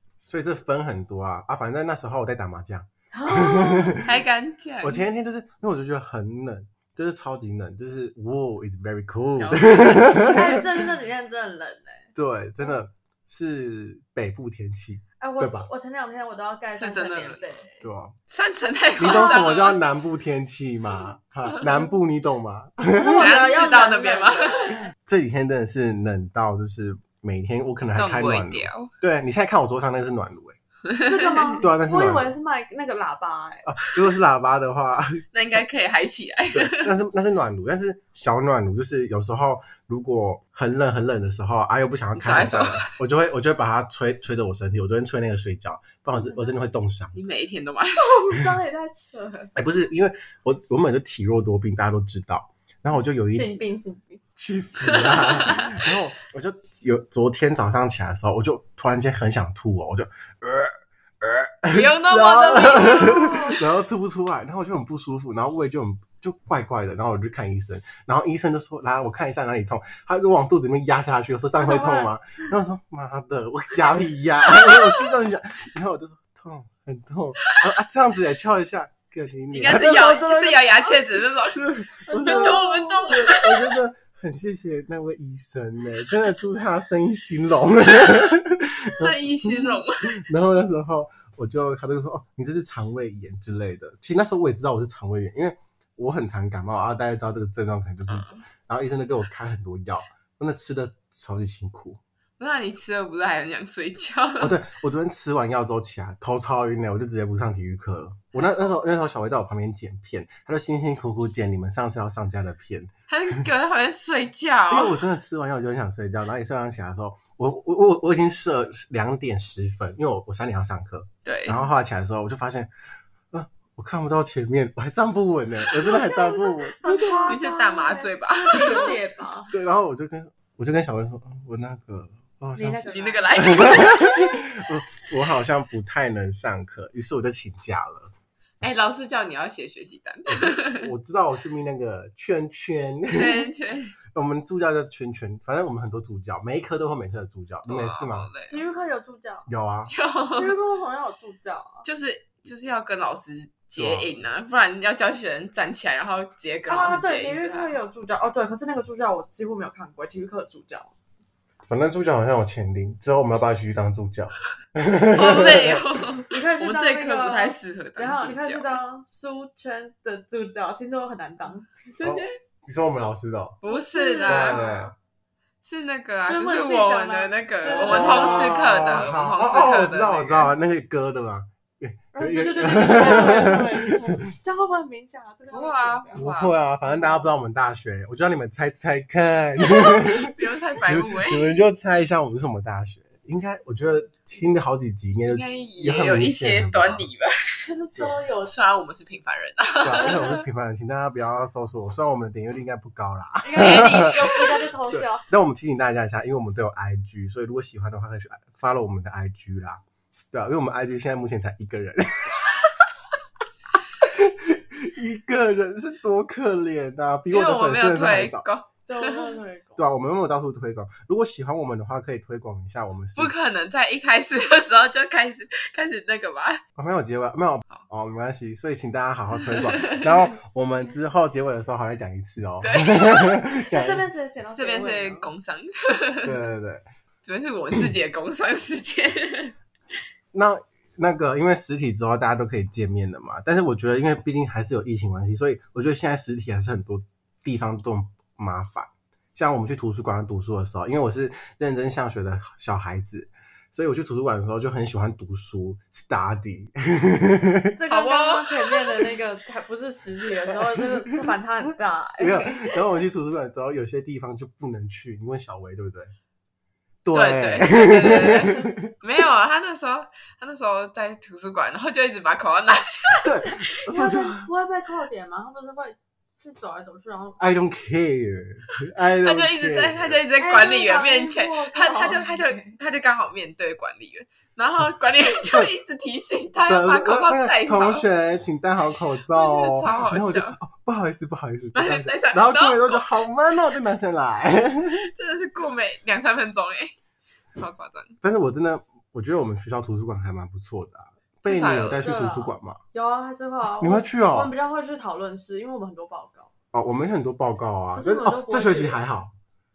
所以这分很多啊啊！反正那时候我在打麻将，还敢讲？我前一天就是因为我就觉得很冷，就是超级冷，就是哇，it's very 然 cool，后哎，最近这几天真的很冷哎、 对，真的是北部天气，哎，我对吧我前两天我都要盖是三真层的棉冷被。欸对啊，三层太你夸懂什张么叫了，南部天气吗？哈，南部你懂吗？可是我觉得要南赤道冷那边冷吗 的这几天真的是冷到就是每天我可能还更开贵暖炉，掉。对你现在看我桌上那个是暖炉哎、这个吗？对啊那是我以暖为是卖那个喇叭哎、 啊，如果是喇叭的话。那应该可以嗨起来。对，那是那是暖炉，但是小暖炉就是有时候如果很冷很冷的时候啊，又不想要开你找一冷，我就会我就会把它吹吹着我身体，我昨天吹那个睡觉，不然我真我真的会冻伤。你每一 天都买，欸，伤也太扯了。哎、不是，因为我我本来就体弱多病，大家都知道。然后我就有一性天病，性病。去死啊！ 然后我就有昨天早上起来的时候，我就突然间很想吐哦，我就呃呃，不用那么的啊明显。然后吐 不出来，然后我就很不舒服，然后胃就很就怪怪的，然后我就去看医生，然后医生就说：“来，我看一下哪里痛。”他就往肚子里面压下去，我说：“这样会痛吗？”然后我说：“妈的，我压力压。”我心脏想，然后我就说：“痛，很痛。”然后啊，这样子也翘一下，给你应脸，该是那时 候真咬的是咬牙切齿 那种。真的我真们的动，我们动我。真的我真的很谢谢那位医生呢、真的祝他生意兴隆。正义形容，然后那时候我就他就说哦，你这是肠胃炎之类的。其实那时候我也知道我是肠胃炎，因为我很常感冒啊，大家知道这个症状可能就是。然后医生就给我开很多药，真的吃的超级辛苦。 那你吃了不是还很想睡觉？ 哦，对我昨天吃完药之后起来头超晕的，我就直接不上体育课了。我那那时候那时候小维在我旁边剪片，他就辛辛苦苦剪你们上次要上架的片，他就给我在旁边睡因为觉。我真的吃完药我就很想睡觉。然后你睡完起来的时候，我我我我已经设两点十分，因为我我三点要上课，对然，后后来起来的时候，我就发现，啊，我看不到前面， 我还站不稳呢，我真的还站不 稳。 真的你是打麻醉吧？ 理解吧？对，然后我就跟我就跟小文说，嗯我那个，我好你像那个，你那 个，来，我我好像不太能上课，于是我就请假 了。哎，老师叫你要写学习单，我知道我去命那个圈圈，圈圈， 我们助教叫圈圈，反正我们很多助教，每一科都会有每次的助教，哦你没事哇吗好？累体育课有 助教，有啊，就体育课为什么要有助教啊？就是就是要跟老师接应啊，不然你要叫学生站起来，然后直接跟老啊，师接对，体应。育课有助教哦，对，可是那个助教我几乎没有看过，体育课的助教，反正助教好像有前零，之后我们要不要继续当助教？ 好累哦。 你可以我去们当这那一个，科不太适合然后当你助可以教去，当书圈的助教，听说很难当，哦你说我们老师的哦、不是对啊啦。对。是那个啊，就就是是问系我们长的吗那个，对我们同事课的，哦我好们同事课哦的、哦我知道，我知。道，那个歌的嘛。然后对对对对对对对对对，这样会不会很明显啊？这个要不会啊剪掉不会啊，反正大家不知道我们大学，我就让你们猜猜 看，不用太白目哎、你们就猜一下我们是什么大学。应该我觉得听了好几集，应该就应该也也很有一明显些了吧端倪吧。可是都有虽然我们是平凡人啊，对啊，因为我们是平凡人，请大家不要搜索我。虽然我们的点阅率应该不高啦，应该你有时间就偷笑。但我们提醒大家一下，因为我们都有 IG，所以如果喜欢的话，可以去 follow 我们的 IG 啦。对啊，因为我们 IG 现在目前才一个人， 一个人是多可怜啊，比因我为的我粉没丝有人数还推少。够。对，我没有推广。对啊，我们没有到处推广。如果喜欢我们的话，可以推广一下我们是不可能在一开始的时候就开始开始那个吧？哦，没有结尾，没有哦，没关系。所以请大家好好推广，然后我们之后结尾的时候好再讲一次哦。讲一这边直接剪到这边结尾是吗工伤，对对对。这边是我自己的工伤时间。那那个，因为实体之后大家都可以见面了嘛，但是我觉得，因为毕竟还是有疫情关系，所以我觉得现在实体还是很多地方都很麻烦。像我们去图书馆读书的时候，因为我是认真上学的小孩子，所以我去图书馆的时候就很喜欢读书 study。这跟好刚哦刚前面的那个还不是实体的时候，这个是反差很大、欸。没有，然后我去图书馆之后，有些地方就不能去。你问小维对不对？ 对对对对对对对，没有啊，他那时候他那时候在图书馆，然后就一直把口罩拿下。我你会说被就不会被扣点吗？他不是会去走来走去，然后 I don't care，I don't care。他就一直在，他就一直在管理员面前哎，他哦他就他就他就刚好面对管理员，然后管理 员就一直提醒他对要把那口罩个戴好，同学，请戴好口罩真哦的超好。然后我就、笑哦、不好意思，不好意 思，不然好后意思戴上。然后然后各位都说好 man 哦，这男生来。 真的是过没两三分钟哎、超夸张。但是我真的，我觉得我们学校图书馆还蛮不错的、啊。被至少你有有带去对图啊书馆吗？有啊，还是会啊。你会去我哦们比？较会去讨论室，因为我们很多报告。哦，我们有很多报告啊，可是但是我们哦都，不这会学期去还好，